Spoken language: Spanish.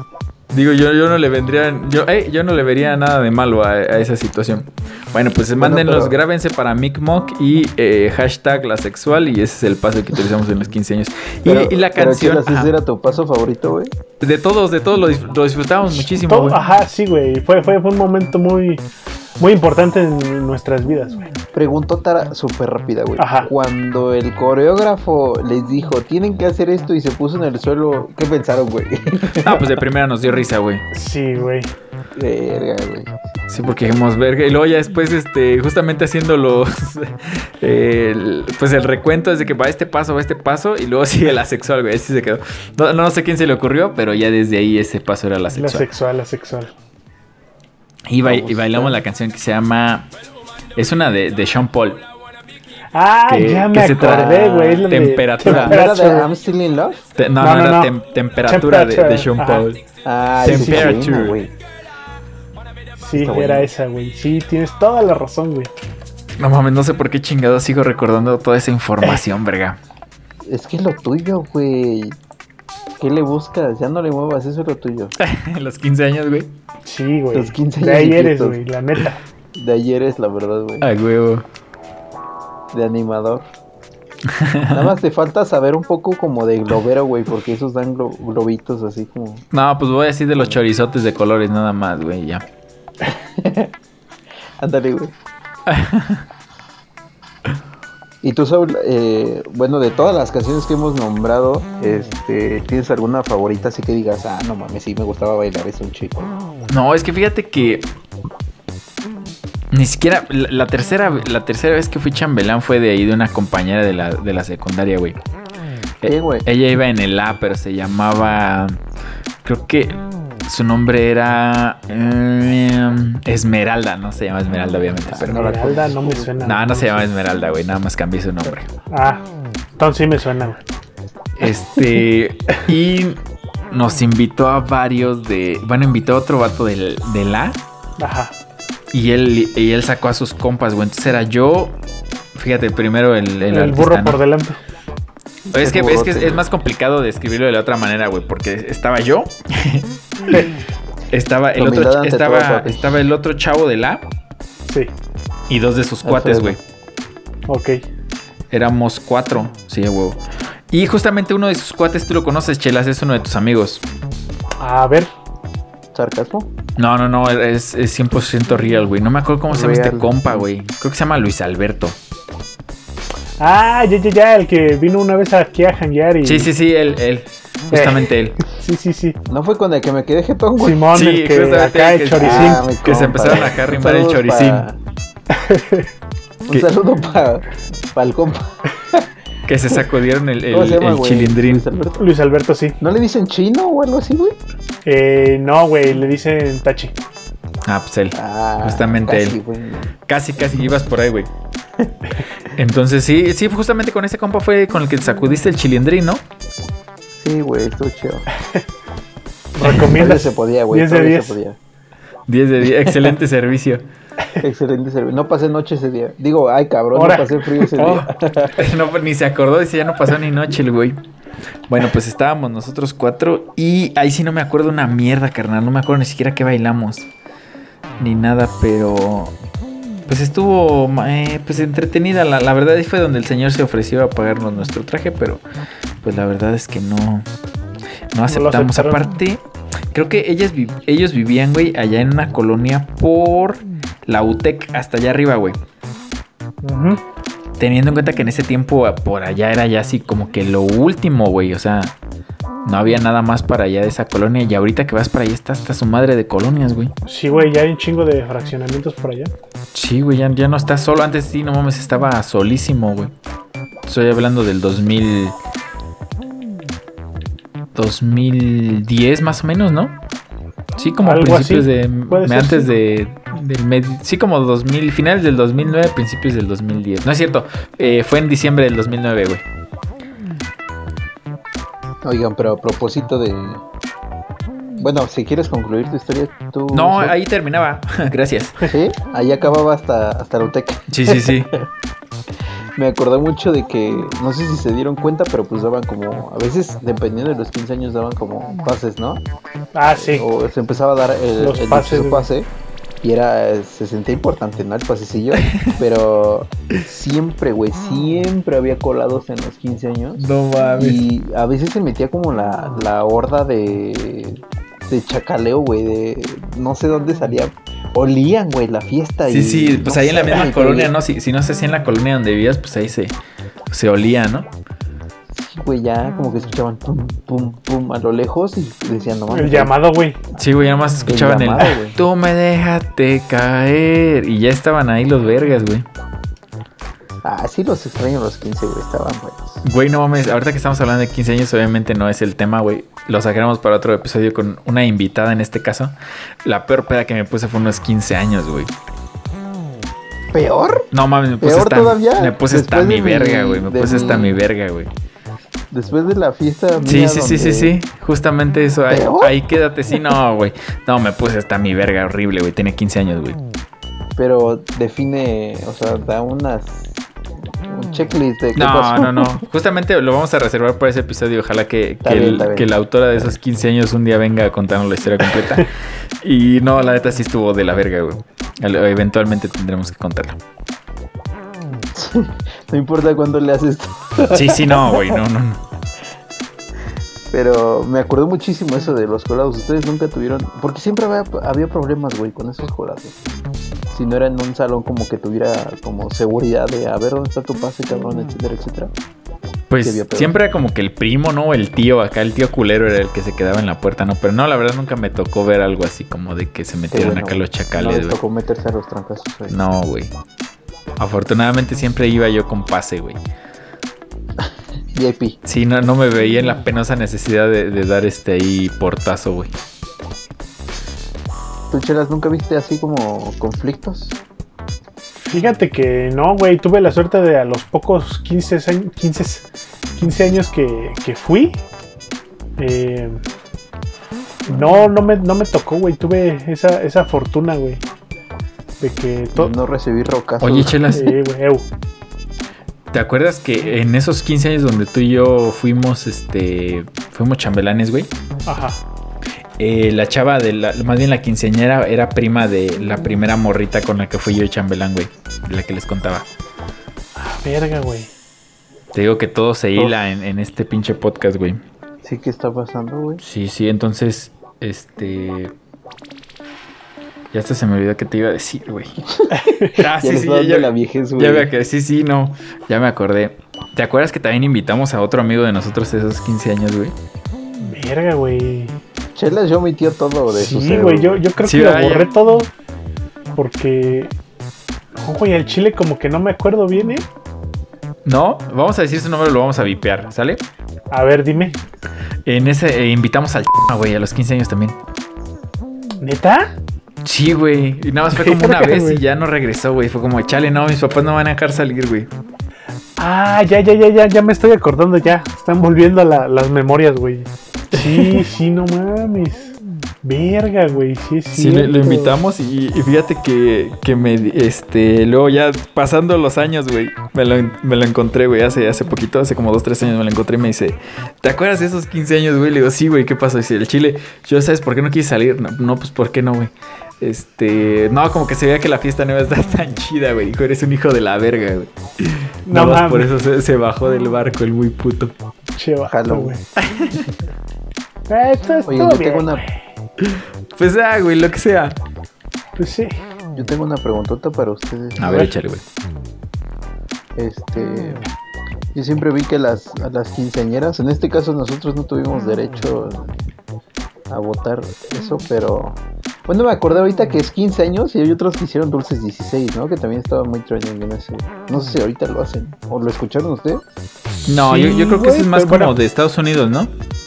Digo, yo, yo no le vendría, yo, eh, yo no le vería nada de malo a, a esa situación. Bueno, pues mándenlos, pero- grábense para MicMoc y eh, hashtag la sexual y ese es el paso que utilizamos en los 15 años. Y, Pero- y la pero, canción, Chelas, ajá, ¿Ese era tu paso favorito, güey? de todos, de todos lo, disfr- lo disfrutamos muchísimo. Todo- güey. ajá, sí, güey. Fue, fue, fue un momento muy, muy importante en nuestras vidas, güey. Preguntota súper rápida, güey. Ajá. Cuando el coreógrafo les dijo, tienen que hacer esto y se puso en el suelo, ¿qué pensaron, güey? Ah, pues de primera nos dio risa, güey. Sí, güey. Verga, güey. Sí, porque dijimos verga. Y luego ya después, este, justamente haciendo los. el- pues el recuento es de que va este paso, va este paso. Y luego sigue la sexual, güey. Así se quedó. No, no sé quién se le ocurrió, pero ya desde ahí ese paso era la La sexual. sexual, la sexual. y, ba- y bailamos la canción que se llama. Es una de, de Sean Paul. Ah, Que- ya me que se trata- acordé, güey. es la de Temperatura. ¿No era de temperatura. I'm Still in Love? Te- no, No, no, no, era no. tem- temperatura de, de Sean Ajá. Paul. Ah, Sin sí, sí, Fear, sí, True. güey. Sí, era Está bueno. esa, güey. Sí, tienes toda la razón, güey. No mames, no sé por qué chingado sigo recordando toda esa información, verga. Es que es lo tuyo, güey. ¿Qué le buscas? Ya no le muevas, eso es lo tuyo. Los 15 años, güey. Sí, güey. Los 15 De ahí años eres, viejitos. güey, la neta. De ayer es la verdad, güey. A huevo. De animador. Nada más te falta saber un poco como de globero, güey, porque esos dan glo- globitos así como. No, pues voy a decir de los chorizotes de colores nada más, güey, ya. Ándale, güey. y tú, Saúl, eh, bueno, de todas las canciones que hemos nombrado, este, ¿tienes alguna favorita así que digas, ah, no mames, sí me gustaba bailar eso un chico? No, es que fíjate que ni siquiera la, la tercera la tercera vez que fui chambelán fue de ahí de una compañera de la, de la secundaria, güey. ¿Qué, Eh, güey? Ella iba en el A, pero se llamaba creo que su nombre era em, Esmeralda, no se llama Esmeralda obviamente, pero no la Esmeralda no me suena. no, no se llama Esmeralda, güey, nada más cambié su nombre. Ah, entonces sí me suena, güey. Este. Y nos invitó a varios de. Bueno, invitó a otro vato del, de la. Ajá. Y él, y él sacó a sus compas, güey. Entonces era yo. Fíjate, primero el, el, El, artista, burro ¿no? por delante. Es que, es que es- Burrote. es más complicado describirlo de la otra manera, güey. Porque estaba yo. estaba el otro. Humildad ch- ante todo, Estaba, papi. estaba el otro chavo de la. Sí, Y dos de sus cuates, es. güey. ok. Éramos cuatro. Sí, a huevo. Y justamente uno de sus cuates, tú lo conoces, Chelas, es uno de tus amigos. A ver, ¿Sarcasmo? No, no, no, es, es 100% real, güey. No me acuerdo cómo se llama este Real. compa, güey. Creo que se llama Luis Alberto. Ah, ya, ya, ya, el que vino una vez aquí a janguear y. Sí, sí, sí, él, él. Eh. Justamente él. Sí, sí, sí. ¿No fue con el que me quedé jetón, güey? Simón, Sí, el que justamente acá el que- el choricín. Ah, mi Que se compa. empezaron acá a rimar el Saludos choricín. pa- ¿Qué? Un saludo para el compa. Que se sacudieron el, el- ¿Cómo se llama, el güey? chilindrín. Luis Alberto. Luis Alberto, sí. ¿No le dicen chino o algo así, güey? Eh, no, güey, le dicen Tachi. Ah, pues él. Ah, Justamente casi, él. güey. Casi, casi ibas por ahí, güey. Entonces, sí, sí, justamente con ese compa fue con el que te sacudiste el chilindrín, ¿no? Sí, güey, estuvo chido. Todavía ¿Recomiendas? se podía, güey. Diez de todavía diez. se podía. 10 de 10, excelente servicio. Excelente servicio. No pasé noche ese día. Digo, ay, cabrón, Ahora. no pasé frío ese Oh, día. no, ni se acordó, dice, ya no pasó ni noche el güey. Bueno, pues estábamos nosotros cuatro y ahí sí no me acuerdo una mierda, carnal. No me acuerdo ni siquiera qué bailamos. Ni nada, pero... Pues estuvo eh, pues entretenida. La, la verdad ahí fue donde el señor se ofreció a pagarnos nuestro traje, pero pues la verdad es que no... No aceptamos. aceptaron. Aparte, creo que ellas vi- ellos vivían, güey, allá en una colonia por la UTEC, hasta allá arriba, güey Ujú. teniendo en cuenta que en ese tiempo ah, por allá era ya así como que lo último, güey. O sea, no había nada más para allá de esa colonia. Y ahorita que vas para allá está hasta su madre de colonias, güey. Sí, güey, ya hay un chingo de fraccionamientos por allá. Sí, güey, ya, ya no está solo. Antes sí, no mames, estaba solísimo, güey. Estoy hablando del 2000... 2010 más o menos, ¿no? Sí, como Algo principios así. de... Puede ser, antes sí. de... Del med- sí, como 2000, finales del 2009, principios del 2010. No es cierto, eh, fue en diciembre del 2009, güey. Oigan, pero a propósito de. Bueno, si quieres concluir tu historia, tú. No, Sol. ahí terminaba. Gracias. Sí, ahí acababa hasta, hasta la UTEC. Sí, sí, sí. Me acordé mucho de que, no sé si se dieron cuenta, pero pues daban como, a veces dependiendo de los 15 años daban como pases, ¿no? Ah, sí. O se empezaba a dar el, Los el pases, dichoso güey. pase y era, se sentía importante, ¿no? El pasecillo, pero siempre, güey, siempre había colados en los 15 años. No mames. Y a veces se metía como la, la horda de, de chacaleo, güey, de no sé dónde salía. Olían, güey, la fiesta. Sí, y sí, pues no ahí en la sé, misma güey. colonia, ¿no? Si, si no sé si en la colonia donde vivías, pues ahí se, se olía, ¿no? Güey, Ah. ya como que escuchaban pum, pum, pum a lo lejos y decían, no mames. El llamado, güey. Sí, güey, nada más escuchaban el, llamado, güey. Tú me dejaste caer. Y ya estaban ahí los vergas, güey. Ah, sí, los extraño los 15, güey, estaban buenos. Güey, no mames, ahorita que estamos hablando de 15 años, obviamente no es el tema, güey. Lo sacaremos para otro episodio con una invitada en este caso. La peor peda que me puse fue unos 15 años, güey. ¿Peor? No mames, me puse ¿Peor hasta, todavía? me puse hasta Después de mi mi- verga, güey. Me de puse hasta mi- mi verga, güey. Después de la fiesta. Sí, mía sí, sí, sí, donde- sí. Justamente eso. Ahí, ¿Pero? ahí quédate. Sí, no, güey. No, me puse hasta mi verga horrible, güey. Tenía 15 años, güey. Pero define, o sea, da unas. Un checklist de qué No, pasó. no, no. Justamente lo vamos a reservar para ese episodio. Ojalá que, Está que bien, el- está bien. que la autora de esos 15 años un día venga a contarnos la historia completa. y no, la neta sí estuvo de la verga, güey. Al- Eventualmente tendremos que contarlo. No importa cuándo le haces esto. Sí, sí, no, güey. No, no, no. Pero me acordé muchísimo eso de los colados. Ustedes nunca tuvieron. Porque siempre había, había problemas, güey, con esos colados. Si no era en un salón como que tuviera como seguridad de a ver dónde está tu pase, cabrón, etcétera, etcétera. Qué Pues bien, pero- siempre era como que el primo, ¿no? El tío acá, el tío culero era el que se quedaba en la puerta, ¿no? Pero no, la verdad nunca me tocó ver algo así como de que se metieron bueno, acá los no chacales, les eh, güey. tocó meterse a los trancazos, güey. No, güey. Afortunadamente siempre iba yo con pase, güey. VIP. Sí, no, no me veía en la penosa necesidad de, de dar este ahí portazo, güey. ¿Tú, Chelas, nunca viste así como conflictos? Fíjate que no, güey. Tuve la suerte de a los pocos 15 años, 15, 15 años que, que fui. eh, no, no me, no me tocó, güey. Tuve esa, esa fortuna, güey. De que todo. No recibí rocas. Oye, Chelas, Sí, güey. eu. ¿te acuerdas que en esos 15 años donde tú y yo fuimos, este, fuimos chambelanes, güey? Ajá. Eh, la chava de la, más bien la quinceañera era prima de la primera morrita con la que fui yo de chambelán, güey. de La que les contaba. Ah, verga, güey. Te digo que todo se hila en, en este pinche podcast, güey. Sí, ¿qué está pasando, güey? Sí, sí, entonces, este... Ya hasta se me olvidó que te iba a decir, güey. Ah, ya sí, les sí, va ya, dando ya- la vejez, ya güey. me acordé. Sí, sí, no. Ya me acordé. ¿Te acuerdas que también invitamos a otro amigo de nosotros de esos 15 años, güey? Verga, güey. Chelas yo omitió todo de su Sí, cero, güey, yo, yo creo Sí, que lo ¿verdad? borré Ya- todo porque... No, güey, al chile como que no me acuerdo bien, ¿eh? No, vamos a decir su nombre, lo vamos a vipear, ¿sale? A ver, dime. En ese eh, invitamos al güey, a los 15 años también. ¿Neta? Sí, güey. Y nada más fue como una Verga, vez y güey. ya no regresó, güey. Fue como, chale, no, mis papás no van a dejar salir, güey. Ah, ya, ya, ya, ya, ya me estoy acordando ya. Están volviendo a la- las memorias, güey. Sí, sí, no mames. Verga, güey, sí, sí. Sí, le- lo invitamos y, y fíjate que, que me, este, luego ya pasando los años, güey, me lo, en- me lo encontré, güey, hace, hace poquito, hace como dos, tres años me lo encontré y me dice, ¿te acuerdas de esos 15 años, güey? Le digo, sí, güey, ¿qué pasó? Dice, el chile, yo, ¿sabes por qué no quise salir? No, no, pues, ¿por qué no, güey? Este, no, como que se veía que la fiesta no iba a estar tan chida, güey, dijo, eres un hijo de la verga, güey. Nada No más mames. por eso se, se bajó del barco el muy puto. Che, vato, Jalo, güey. Ah, esto es Oye, todo yo bien. tengo, una, Pues, ah, güey, lo que sea. Pues sí. yo tengo una preguntota para ustedes. A ver, échale, güey. Este, yo siempre vi que las, a las quinceañeras, en este caso nosotros no tuvimos derecho a votar eso, pero... Bueno, me acordé ahorita que es 15 años y hay otros que hicieron dulces 16, ¿no? Que también estaba muy trending en ese- No sé si ahorita lo hacen. ¿O lo escucharon ustedes? No, yo, Sí, yo creo que eso güey, es más pero bueno. como de Estados Unidos, ¿no?